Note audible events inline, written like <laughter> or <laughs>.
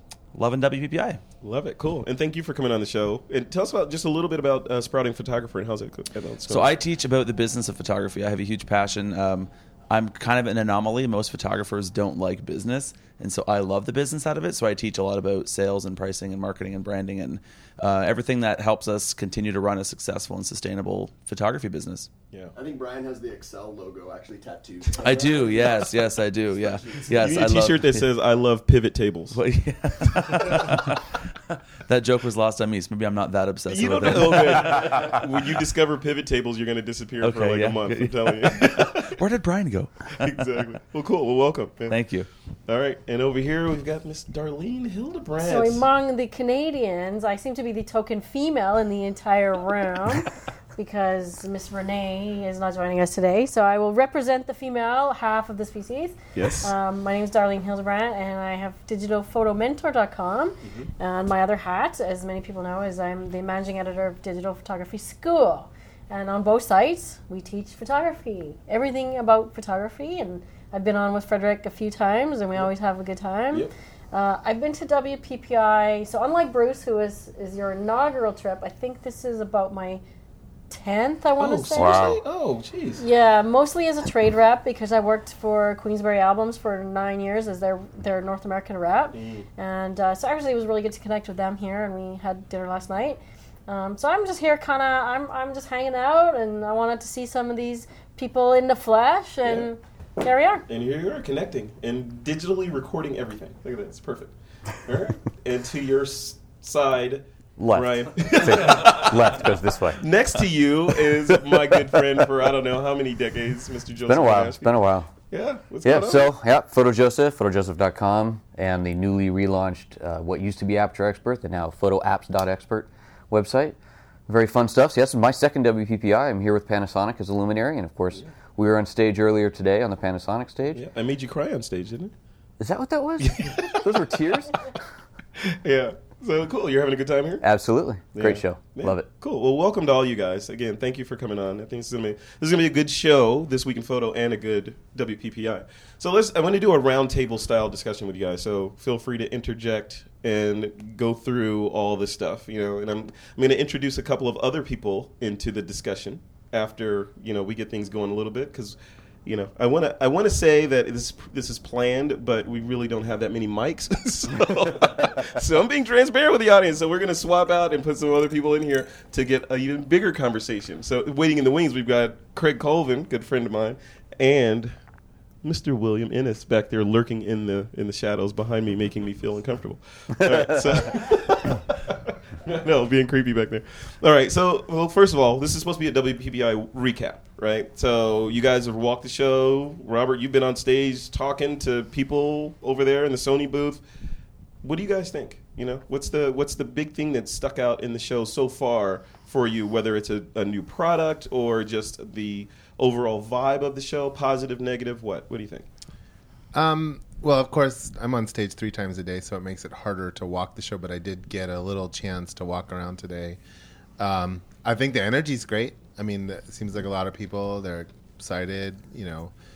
loving WPPI. Love it. Cool. And thank you for coming on the show. And tell us about just a little bit about uh, Sprouting Photographer and how's it going. So I teach about the business of photography. I have a huge passion. Um, I'm kind of an anomaly. Most photographers don't like business, and so I love the business out of it. So I teach a lot about sales and pricing and marketing and branding and uh, everything that helps us continue to run a successful and sustainable photography business. Yeah. I think Bryan has the Excel logo actually tattooed. I do. Yes. Yes, I do. Yeah. <laughs> Yes. You need I a T-shirt love, that says "I love pivot tables." But, yeah. <laughs> that joke was lost on me, so maybe I'm not that obsessive You don't with know. it. Okay. <laughs> when you discover pivot tables, you're going to disappear for like yeah. a month. I'm telling you. Where did Bryan go? <laughs> exactly. Well, cool. Well, welcome. man. Thank you. All right, and over here we've got Miss Darlene Hildebrandt. So among the Canadians, I seem to be the token female in the entire room <laughs> because Miss Renee is not joining us today. So I will represent the female half of the species. yes. Um, my name is Darlene Hildebrandt, and I have digitalphotomentor.com. Mm-hmm. And my other hat, as many people know, is I'm the managing editor of Digital Photography School. And on both sites, we teach photography, everything about photography. And I've been on with Frederick a few times, and we always have a good time. Yep. Uh, I've been to WPPI, so unlike Bruce, who is, is your inaugural trip, I think this is about my 10th, I want oh, to say. seriously? Oh, jeez. Yeah, mostly as a trade rep because I worked for Queensberry Albums for nine years as their their North American rep, and uh, so actually it was really good to connect with them here, and we had dinner last night. Um, so I'm just here, kind of, I'm I'm just hanging out, and I wanted to see some of these people in the flesh, and there we are. And here you are connecting and digitally recording everything. Look at that. It's perfect. All right. and to your s- side, Left. Ryan. <laughs> Left goes this way. Next to you is my good friend for I don't know how many decades, Mr. Joseph. Been a while. Linaschke. It's been a while. Yeah. What's Yeah, going on? so, yeah, PhotoJoseph, photojoseph.com, and the newly relaunched, uh, what used to be Aperture Expert, the now photoapps.expert website. Very fun stuff. So, yes, my second WPPI. I'm here with Panasonic as a luminary, and of course, we were on stage earlier today on the Panasonic stage. Yeah, I made you cry on stage, didn't I? Is that what that was? <laughs> Those were tears? <laughs> Yeah. So cool. You're having a good time here. Absolutely. Great show. Yeah. Love it. Cool. Well, welcome to all you guys. Again, thank you for coming on. I think this is gonna be this is gonna be a good show this week in photo and a good WPPI. So let's. I want to do a roundtable style discussion with you guys. So feel free to interject and go through all this stuff. You know, and I'm I'm going to introduce a couple of other people into the discussion after you know we get things going a little bit because. You know, I want to I want to say that this this is planned, but we really don't have that many mics. <laughs> so, <laughs> so I'm being transparent with the audience. So we're going to swap out and put some other people in here to get an even bigger conversation. So waiting in the wings, we've got Craig Colvin, good friend of mine, and Mr. William Innes back there lurking in the in the shadows behind me, making me feel uncomfortable. <laughs> All right, so <laughs> no, being creepy back there. All right, so well, first of all, this is supposed to be a WPPI recap, right? So you guys have walked the show. Robert, you've been on stage talking to people over there in the Sony booth. What do you guys think? You know, what's the what's the big thing that stuck out in the show so far for you? Whether it's a, a new product or just the overall vibe of the show, positive, negative, what? What do you think? Um, well, of course, I'm on stage three times a day, so it makes it harder to walk the show. But I did get a little chance to walk around today. Um, I think the energy's great. I mean, it seems like a lot of people they're excited. You know,